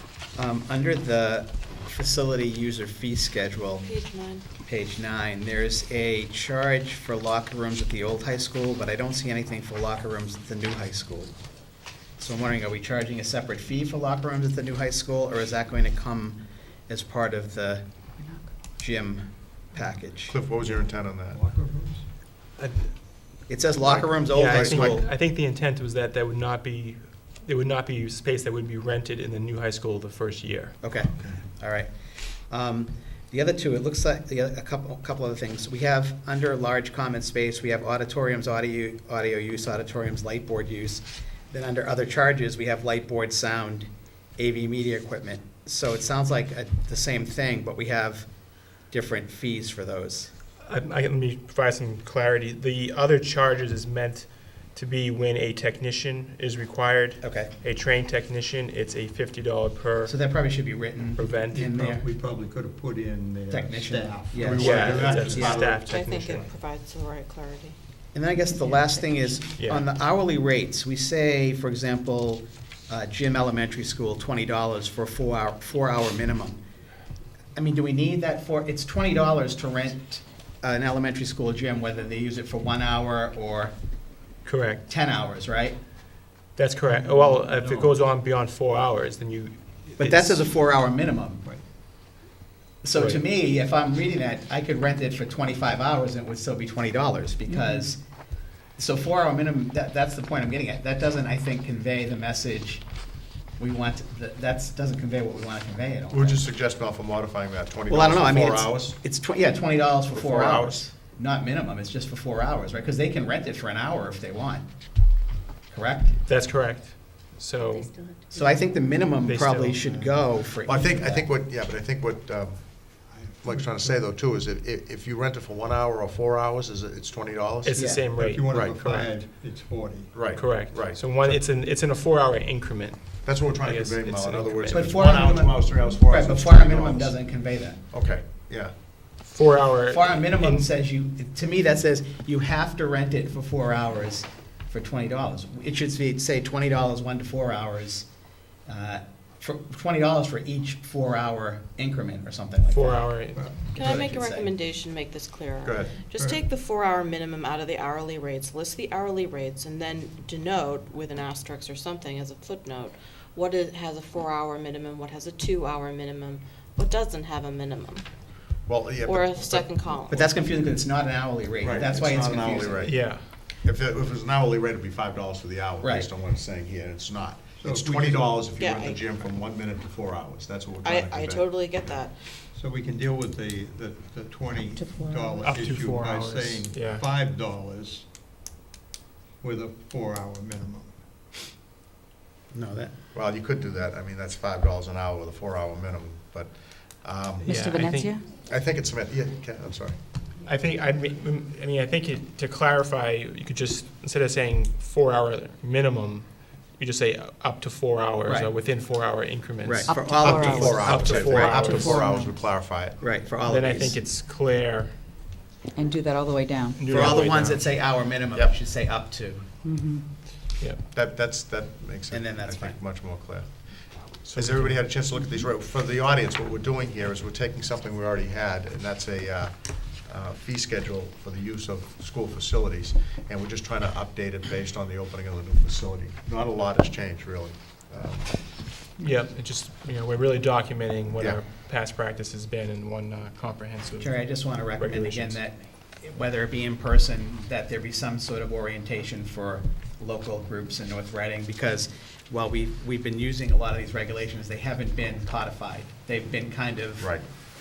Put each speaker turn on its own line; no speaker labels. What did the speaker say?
Um, Under the facility user fee schedule,
Page nine.
page nine, there's a charge for locker rooms at the old high school, but I don't see anything for locker rooms at the new high school. So I'm wondering, are we charging a separate fee for locker rooms at the new high school, or is that going to come as part of the gym package?
Cliff, what was your intent on that?
Locker rooms?
I-
It says locker rooms, old
Yeah, I
high
think-
school.
I think the intent was that that would not be, there would not be space that would be rented in the new high school the first year.
Okay, all right. Um, The other two, it looks like, the other- a couple, a couple other things. We have, under large common space, we have auditoriums, audio, audio use, auditoriums, light board use. Then under other charges, we have light board, sound, AV media equipment. So it sounds like uh, the same thing, but we have different fees for those.
I, I, let me provide some clarity. The other charges is meant to be when a technician is required.
Okay,
A trained technician, it's a fifty dollar per
so that probably should be written
Prevent.
in there.
We probably could have put in the
Technician,
staff.
yeah.
We
Yeah,
do that.
that's a
Yeah.
staff
I think
technician.
it provides the right clarity.
And then I guess the last thing is,
Yeah.
on the hourly rates, we say, for example, uh, Jim Elementary School, twenty dollars for a four-hour, four-hour minimum. I mean, do we need that for, it's twenty dollars to rent an elementary school gym, whether they use it for one hour or
Correct.
ten hours, right?
That's correct. Oh, Well, if
No.
it goes on beyond four hours, then you.
But that
it's-
says a four-hour minimum.
Right.
So to
Right.
me, if I'm reading that, I could rent it for twenty-five hours and it would still be twenty dollars because, so four-hour minimum, that, that's the point I'm getting at. That doesn't, I think, convey the message we want, that, that's, doesn't convey what we want to convey at all.
What would you suggest, Mel, for modifying that, twenty
Well, I
dollars
don't know, I
for
mean,
four
it's,
hours?
it's tw- yeah, twenty dollars for
For
four
four
hours.
hours.
Not minimum, it's just for four hours, right? Because they can rent it for an hour if they want, correct?
That's correct. So,
So I think the minimum
They
probably
still-
should go for.
Well, I think,
each
I
of
think
that.
what, yeah, but I think what um, Mike's trying to say though too is if, if if you rent it for one hour or four hours, is it, it's twenty dollars?
it's the
Yeah.
same
But
rate.
if you want to
Right,
go five, it's forty.
Right.
Correct.
Right.
So one, it's in, it's in a four-hour increment.
That's what we're
I
trying to
guess
convey,
it's
Mel, in
an
other words.
increment.
if
But
it's
four
one
hour
hour,
minimum-
two hours, three hours, four hours,
Right, but
it's
four-hour
$20.
minimum doesn't convey that.
Okay, yeah.
Four-hour.
Four-hour minimum
in-
says you, to me, that says you have to rent it for four hours for twenty dollars. It should be, say, twenty dollars, one to four hours, uh, for, twenty dollars for each four-hour increment or something like that.
Four-hour,
Can I
Good,
make a
you'd say.
recommendation, to make this clearer?
Go ahead.
Just take the four-hour minimum out of the hourly rates, list the hourly rates, and then denote with an asterisk or something as a footnote, what is, has a four-hour minimum, what has a two-hour minimum, what doesn't have a minimum,
Well, yeah.
or
but-
a second column.
But that's confusing because it's not an hourly rate.
Right,
That's why it's
not an hourly
confusing.
rate.
yeah.
If it, if it was an hourly rate, it'd be five dollars for the hour,
Right.
based on what it's saying here, and it's not.
So
It's
if we
twenty dollars if you
Yeah,
rent
I-
the gym from one minute to four hours, that's what we're trying
I,
to convey.
I totally get that.
So we can deal with the, the the twenty
To four
dollar
Up to
issue
four
by
hours,
saying
yeah.
five dollars with a four-hour minimum.
No, that,
Well, you could do that, I mean, that's five dollars an hour with a four-hour minimum, but, um,
Yeah, I
Mr.
think-
Venezia?
I think it's, meant- yeah, Ken, I'm sorry.
I think, I mean, I mean, I think it- to clarify, you could just, instead of saying four-hour minimum, you just say up to four hours, or
Right.
within four-hour increments.
Right.
Up
For
to
all
four
of
Up to
these.
four hours.
Up to
I think.
four
Up to
hours.
four hours would clarify it.
right, for all of
Then
these.
I think it's clear.
And do that all the way down.
do
For all the
way
ones
down.
that say hour minimum,
Yep.
it should say up to.
Yeah.
That, that's, that makes it,
And then
I
that's
think,
fine.
much more clear. Has everybody had a chance to look at these? Right, For the audience, what we're doing here is we're taking something we already had, and that's a uh, uh, fee schedule for the use of school facilities, and we're just trying to update it based on the opening of the new facility. Not a lot has changed, really. Um,
Yep, it just, you know, we're really documenting what
Yeah.
our past practice has been in one uh, comprehensive.
Jerry, I just want to recommend again
Regulations.
that, whether it be in person, that there be some sort of orientation for local groups in North Reading, because while we, we've been using a lot of these regulations, they haven't been codified. They've been kind of.
Right.